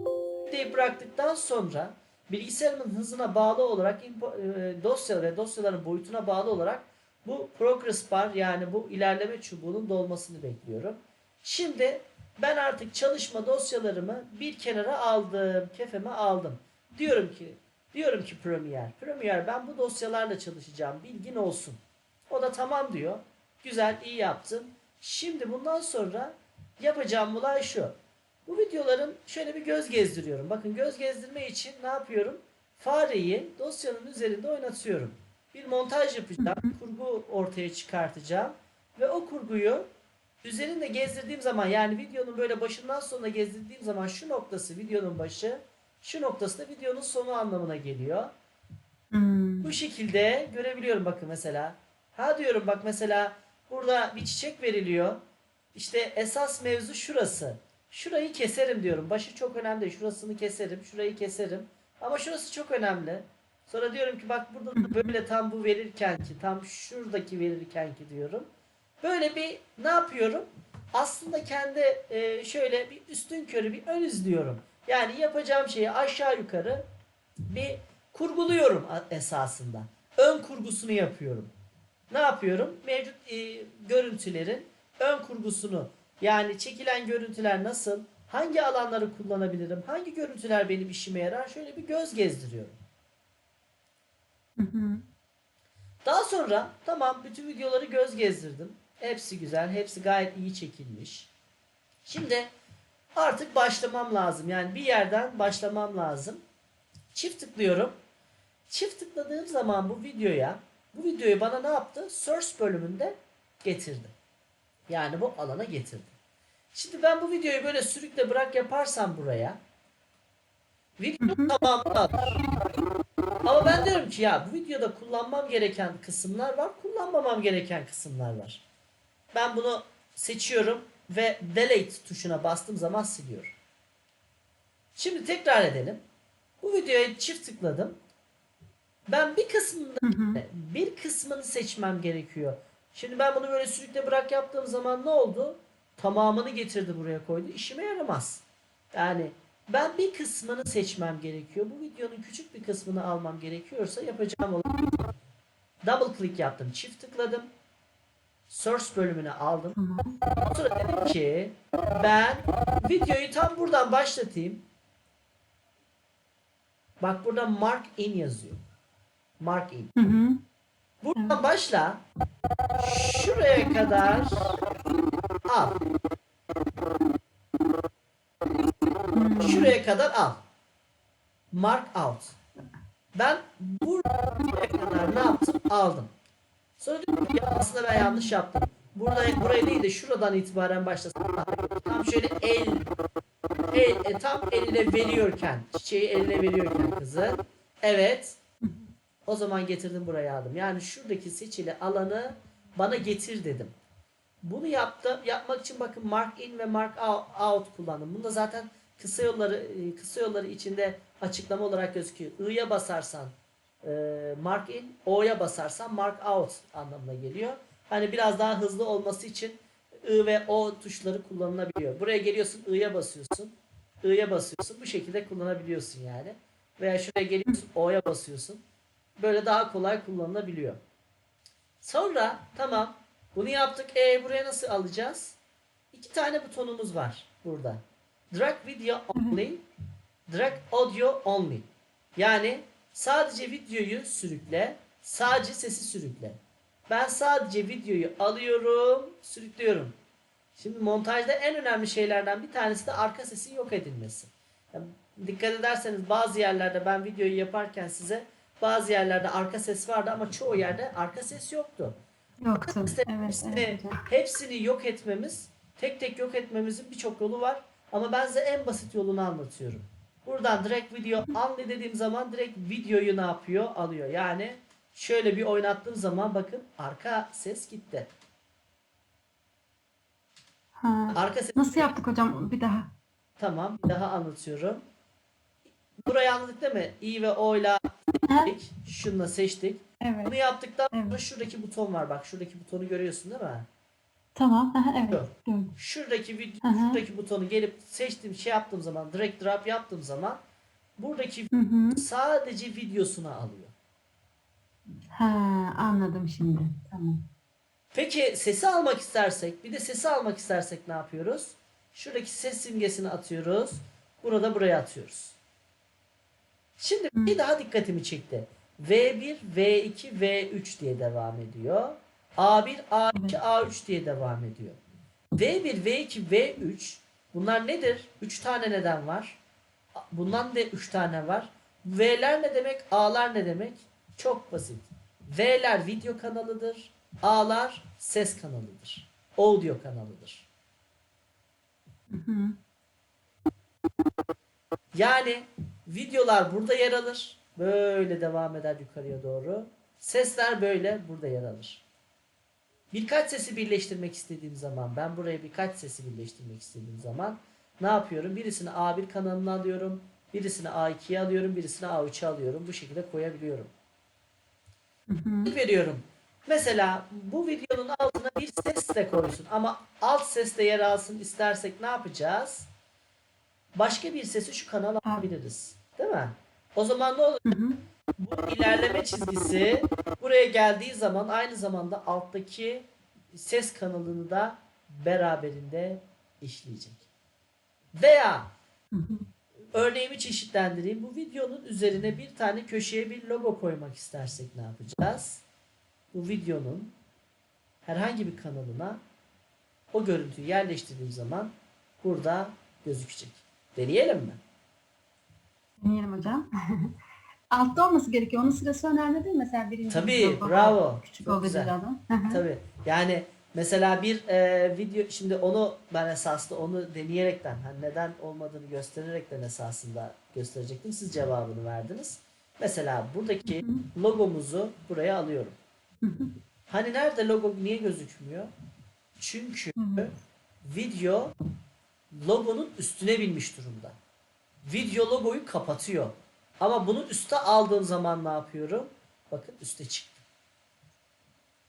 Sürükleyi bıraktıktan sonra bilgisayarımın hızına bağlı olarak e, dosya ve dosyaların boyutuna bağlı olarak bu progress bar yani bu ilerleme çubuğunun dolmasını bekliyorum. Şimdi ben artık çalışma dosyalarımı bir kenara aldım, kefeme aldım. Diyorum ki, diyorum ki Premiere, Premiere ben bu dosyalarla çalışacağım, bilgin olsun. O da tamam diyor. Güzel, iyi yaptın. Şimdi bundan sonra yapacağım olay şu. Bu videoların şöyle bir göz gezdiriyorum. Bakın göz gezdirme için ne yapıyorum? Fareyi dosyanın üzerinde oynatıyorum. Bir montaj yapacağım. Kurgu ortaya çıkartacağım. Ve o kurguyu üzerinde gezdirdiğim zaman yani videonun böyle başından sonuna gezdirdiğim zaman şu noktası videonun başı, şu noktası da videonun sonu anlamına geliyor. Hmm. Bu şekilde görebiliyorum bakın mesela. Ha diyorum bak mesela burada bir çiçek veriliyor. İşte esas mevzu şurası. Şurayı keserim diyorum. Başı çok önemli. Şurasını keserim. Şurayı keserim. Ama şurası çok önemli. Sonra diyorum ki bak burada da böyle tam bu verirken ki tam şuradaki verirken ki diyorum. Böyle bir ne yapıyorum? Aslında kendi e, şöyle bir üstün körü bir ön izliyorum. Yani yapacağım şeyi aşağı yukarı bir kurguluyorum esasında. Ön kurgusunu yapıyorum. Ne yapıyorum? Mevcut e, görüntülerin ön kurgusunu yani çekilen görüntüler nasıl? Hangi alanları kullanabilirim? Hangi görüntüler benim işime yarar? Şöyle bir göz gezdiriyorum. Hı hı. Daha sonra tamam bütün videoları göz gezdirdim. Hepsi güzel, hepsi gayet iyi çekilmiş. Şimdi artık başlamam lazım. Yani bir yerden başlamam lazım. Çift tıklıyorum. Çift tıkladığım zaman bu videoya, bu videoyu bana ne yaptı? Source bölümünde getirdi. Yani bu alana getirdi. Şimdi ben bu videoyu böyle sürükle bırak yaparsam buraya video tamamını alır. Ama ben diyorum ki ya bu videoda kullanmam gereken kısımlar var, kullanmamam gereken kısımlar var. Ben bunu seçiyorum ve delete tuşuna bastığım zaman siliyorum. Şimdi tekrar edelim. Bu videoya çift tıkladım. Ben bir hı. bir kısmını seçmem gerekiyor. Şimdi ben bunu böyle sürükle bırak yaptığım zaman ne oldu? Tamamını getirdi buraya koydu. İşime yaramaz. Yani ben bir kısmını seçmem gerekiyor. Bu videonun küçük bir kısmını almam gerekiyorsa yapacağım olan double click yaptım. Çift tıkladım. Source bölümüne aldım. Tamam. Sonra dedim ki ben videoyu tam buradan başlatayım. Bak burada mark in yazıyor. Mark in. Hı hı. Buradan başla. Şuraya kadar al. Şuraya kadar al. Mark out. Ben buraya kadar ne yaptım? Aldım. Sonra diyorum ya aslında ben yanlış yaptım. Burada buraya değil de şuradan itibaren başlasın. Tam şöyle el, el e, tam eline veriyorken, çiçeği eline veriyorken kızı. Evet. O zaman getirdim buraya aldım. Yani şuradaki seçili alanı bana getir dedim. Bunu yaptım. Yapmak için bakın mark in ve mark out, out kullandım. Bunda zaten kısa yolları e, kısa yolları içinde açıklama olarak gözüküyor. I'ya basarsan e, mark in, O'ya basarsan mark out anlamına geliyor. Hani biraz daha hızlı olması için I ve O tuşları kullanılabiliyor. Buraya geliyorsun I'ya basıyorsun. I'ya basıyorsun. Bu şekilde kullanabiliyorsun yani. Veya şuraya geliyorsun O'ya basıyorsun. Böyle daha kolay kullanılabiliyor. Sonra tamam bunu yaptık. E buraya nasıl alacağız? İki tane butonumuz var burada. Drag video only, drag audio only. Yani sadece videoyu sürükle, sadece sesi sürükle. Ben sadece videoyu alıyorum, sürüklüyorum. Şimdi montajda en önemli şeylerden bir tanesi de arka sesin yok edilmesi. Yani dikkat ederseniz bazı yerlerde ben videoyu yaparken size bazı yerlerde arka ses vardı ama çoğu yerde arka ses yoktu. Yoktu. İşte Evet, evet hepsini yok etmemiz, tek tek yok etmemizin birçok yolu var. Ama ben size en basit yolunu anlatıyorum. Buradan direkt video only dediğim zaman direkt videoyu ne yapıyor? Alıyor. Yani şöyle bir oynattığım zaman bakın arka ses gitti. Ha. Arka ses Nasıl yaptık hocam? Bir daha. tamam. Bir daha anlatıyorum. Burayı anladık değil mi? I ve O ile seçtik. Şununla seçtik. Evet. Bunu yaptıktan sonra Evet. şuradaki buton var. Bak şuradaki butonu görüyorsun değil mi? Tamam. Aha, evet. Gördüm. şuradaki video, hı. şuradaki butonu gelip seçtiğim şey yaptığım zaman direkt drop yaptığım zaman buradaki Hı hı. sadece videosunu alıyor. Ha, anladım şimdi. Tamam. Peki sesi almak istersek, bir de sesi almak istersek ne yapıyoruz? Şuradaki ses simgesini atıyoruz. Burada buraya atıyoruz. Şimdi bir daha dikkatimi çekti. V1, V2, V3 diye devam ediyor. A1, A2, A3 diye devam ediyor. V1, V2, V3 bunlar nedir? 3 tane neden var. Bundan da 3 tane var. V'ler ne demek? A'lar ne demek? Çok basit. V'ler video kanalıdır. A'lar ses kanalıdır. Audio kanalıdır. Yani videolar burada yer alır. Böyle devam eder yukarıya doğru. Sesler böyle burada yer alır. Birkaç sesi birleştirmek istediğim zaman ben buraya birkaç sesi birleştirmek istediğim zaman ne yapıyorum? Birisini A1 kanalına alıyorum. Birisini A2'ye alıyorum. Birisini A3'e alıyorum. Bu şekilde koyabiliyorum. Veriyorum. Mesela bu videonun altına bir ses de koysun ama alt ses de yer alsın istersek ne yapacağız? Başka bir sesi şu kanala alabiliriz. Değil mi? O zaman ne olur? Bu ilerleme çizgisi buraya geldiği zaman aynı zamanda alttaki ses kanalını da beraberinde işleyecek. Veya örneğimi çeşitlendireyim. Bu videonun üzerine bir tane köşeye bir logo koymak istersek ne yapacağız? Bu videonun herhangi bir kanalına o görüntüyü yerleştirdiğim zaman burada gözükecek. Deneyelim mi? Deneyelim hocam. Altta olması gerekiyor. Onun sırası önemli değil mi? Mesela birinci Tabii, logo, bravo. Küçük Çok güzel. hı. Tabii. Yani mesela bir e, video şimdi onu ben esaslı onu deneyerekten hani neden olmadığını göstererekten esasında gösterecektim. Siz cevabını verdiniz. Mesela buradaki logomuzu buraya alıyorum. Hani nerede logo niye gözükmüyor? Çünkü Evet. video logonun üstüne binmiş durumda. Video logoyu kapatıyor. Ama bunu üste aldığım zaman ne yapıyorum? Bakın üste çıktı.